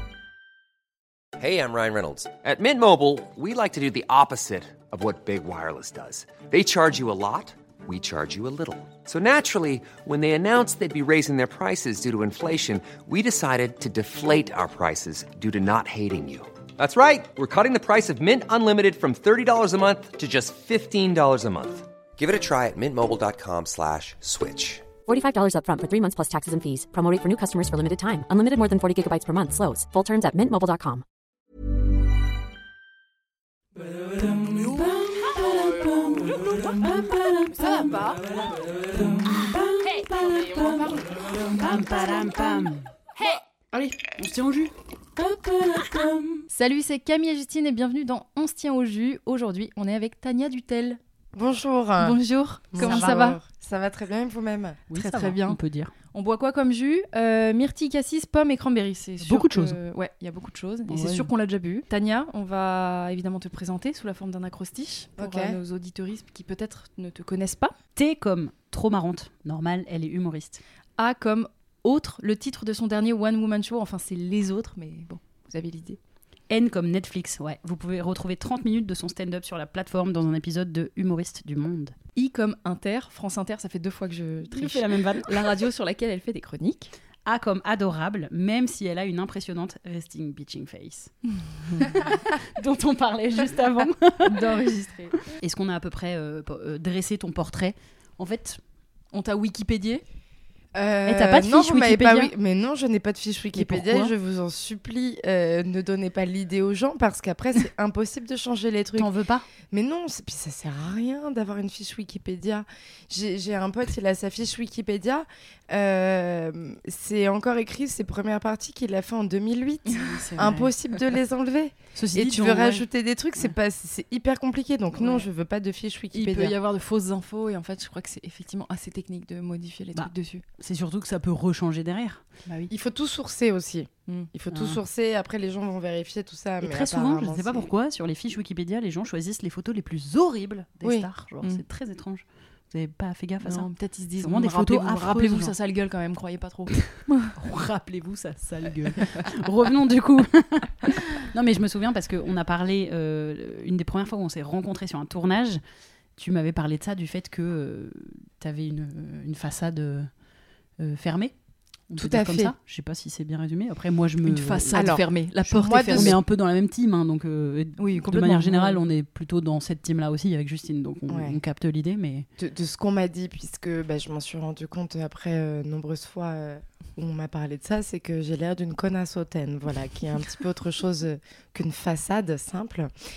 Hey, I'm Ryan Reynolds. At Mint Mobile, we like to do the opposite of what Big Wireless does. They charge you a lot, we charge you a little. So naturally, when they announced they'd be raising their prices due to inflation, we decided to deflate our prices due to not hating you. That's right. We're cutting the price of Mint Unlimited from $30 a month to just $15 a month. Give it a try at mintmobile.com slash switch. $45 upfront for three months plus taxes and fees. Promo rate for new customers for limited time. Unlimited more than 40 gigabytes per month. Slows. Full terms at mintmobile.com. Ça va pas Allez, on se tient au jus. Salut, c'est Camille et Justine et bienvenue dans On se tient au jus. Aujourd'hui, on est avec Tania Dutel. Bonjour. Bonjour, comment ça va Ça Ah. va très bien et vous-même Très, très bien. On peut dire. On boit quoi comme jus Euh, Myrtille, cassis, pomme et cranberry. C'est sûr Beaucoup de que- choses. Ouais, il y a beaucoup de choses. Et Ouais. c'est sûr qu'on l'a déjà bu. Tania, on va évidemment te présenter sous la forme d'un acrostiche pour Ok. euh, nos auditoristes qui peut-être ne te connaissent pas. T comme trop marrante. Normal, elle est humoriste. A comme autre, le titre de son dernier One Woman Show. Enfin, c'est les autres, mais bon, vous avez l'idée. N comme Netflix, ouais. Vous pouvez retrouver 30 minutes de son stand-up sur la plateforme dans un épisode de Humoriste du Monde. I comme Inter, France Inter, ça fait deux fois que je triche. la même vanne. la radio sur laquelle elle fait des chroniques. A comme adorable, même si elle a une impressionnante resting bitching face. dont on parlait juste avant. d'enregistrer. Est-ce qu'on a à peu près euh, po- euh, dressé ton portrait En fait, On t'a Wikipédié Euh, Eh, t'as pas de non, fiche vous m'avez pas- Wikipédia oui, Mais non, je n'ai pas de fiche Wikipédia. pourquoi Je vous en supplie, euh, ne donnez pas l'idée aux gens parce qu'après, c'est impossible de changer les trucs. t'en veux pas Mais non, c'est- puis ça sert à rien d'avoir une fiche Wikipédia. J'ai j'ai un pote, il a sa fiche Wikipédia. Euh, c'est encore écrit ses premières parties qu'il a fait en 2008. Impossible de les enlever. Ceci Et dit, tu dans- veux ouais. rajouter des trucs, c'est pas, c'est c'est hyper compliqué. Donc non, Ouais. je veux pas de fiche Il peut y Wikipédia. avoir de fausses infos et en fait, je crois que c'est effectivement assez technique de modifier les Bah. trucs dessus. C'est surtout que ça peut rechanger derrière. Bah oui. Il faut tout sourcer aussi. Mm. Il faut tout Ah. sourcer. Après, les gens vont vérifier tout Et ça. Ah, mais très souvent, je ne apparemment, sais pas c'est- pourquoi, sur les fiches Wikipédia, les gens choisissent les photos les plus horribles des Oui. stars. Genre, Mm. C'est très étrange. Vous n'avez pas fait gaffe à ça Non, peut-être ils se disent C'est vraiment des des photos photos affreuses, rappelez-vous genre. sa sale gueule quand même, croyez pas trop. Rappelez-vous sa sale gueule. Revenons du coup. non, mais je me souviens parce qu'on a parlé, euh, une des premières fois où on s'est rencontrés sur un tournage, tu m'avais parlé de ça, du fait que tu avais une, une façade euh, fermée. On peut Tout dire à comme fait. ça. Je sais pas si c'est bien résumé. Après, moi, je me. Une façade Alors, fermée, la je- porte moi, est de On fermée. est un peu dans la même team, hein, donc euh, et Oui, de complètement. manière générale, on est plutôt dans cette team-là aussi avec Justine, donc on, Ouais. on capte l'idée, mais de, de ce qu'on m'a dit, puisque bah, je m'en suis rendu compte après euh, nombreuses fois euh, où on m'a parlé de ça, c'est que j'ai l'air d'une connasse hautaine, voilà, qui est un petit peu autre chose euh, qu'une façade simple.